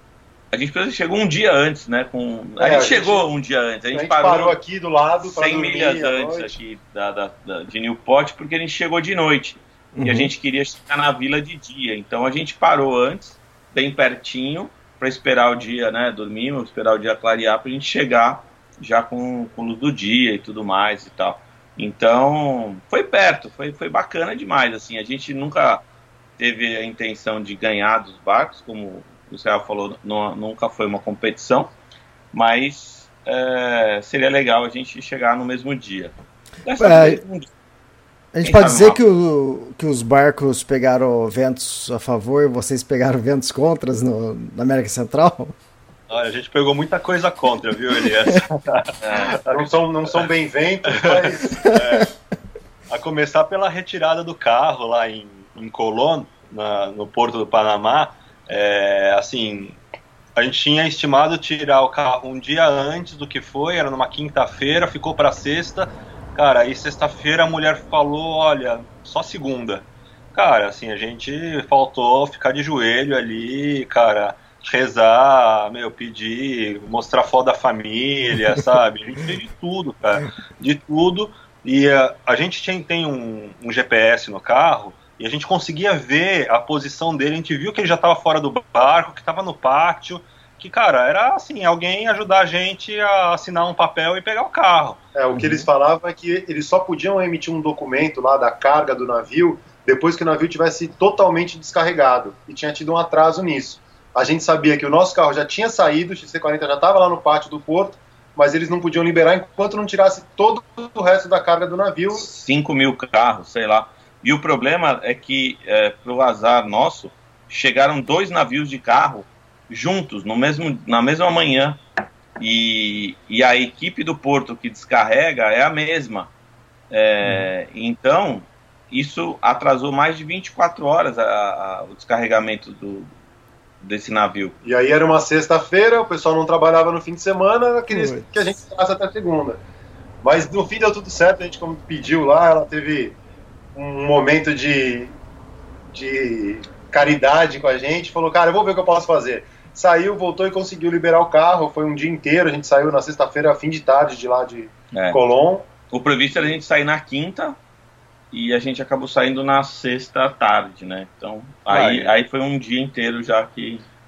a gente chegou um dia antes, né? Com... A, é, gente a gente chegou um dia antes. A gente, a gente parou, parou, aqui do lado 100 milhas antes aqui da, da, da, de Newport, porque a gente chegou de noite. Uhum. E a uhum. gente queria chegar na vila de dia. Então a gente parou antes, bem pertinho, para esperar o dia, né? Dormimos, esperar o dia clarear para a gente chegar já com, com luz do dia e tudo mais e tal. Então foi perto, foi, foi bacana demais. Assim, a gente nunca teve a intenção de ganhar dos barcos, como o Israel falou, não, nunca foi uma competição, mas é, seria legal a gente chegar no mesmo dia. É, a gente pode dizer que, o, que os barcos pegaram ventos a favor e vocês pegaram ventos contra no, na América Central? Olha, a gente pegou muita coisa contra, viu, Elias? é, não, são, não são bem ventos, mas. É, a começar pela retirada do carro lá em, em Colón, na, no porto do Panamá, é, assim, a gente tinha estimado tirar o carro um dia antes do que foi, era numa quinta-feira, ficou para sexta. Cara, aí sexta-feira a mulher falou: olha, só segunda. Cara, assim, a gente faltou ficar de joelho ali, cara, rezar, meu, pedir, mostrar foto da família, sabe? A gente fez de tudo, cara, de tudo. E uh, a gente tem, tem um, um GPS no carro e a gente conseguia ver a posição dele, a gente viu que ele já estava fora do barco, que estava no pátio, que, cara, era assim, alguém ajudar a gente a assinar um papel e pegar o carro. É, o que uhum. eles falavam é que eles só podiam emitir um documento lá da carga do navio depois que o navio tivesse totalmente descarregado, e tinha tido um atraso nisso. A gente sabia que o nosso carro já tinha saído, o XC40 já estava lá no pátio do porto, mas eles não podiam liberar enquanto não tirasse todo o resto da carga do navio. 5 mil carros, sei lá. E o problema é que, é, para o azar nosso, chegaram dois navios de carro juntos, no mesmo, na mesma manhã. E, e a equipe do porto que descarrega é a mesma. É, uhum. Então, isso atrasou mais de 24 horas a, a, o descarregamento do, desse navio. E aí era uma sexta-feira, o pessoal não trabalhava no fim de semana, queria que a gente ficasse até segunda. Mas no fim deu tudo certo, a gente como pediu lá, ela teve um momento de, de caridade com a gente, falou, cara, eu vou ver o que eu posso fazer. Saiu, voltou e conseguiu liberar o carro, foi um dia inteiro, a gente saiu na sexta-feira, fim de tarde, de lá de é. Colom. O previsto era a gente sair na quinta, e a gente acabou saindo na sexta tarde, né? Então, aí, aí foi um dia inteiro já que...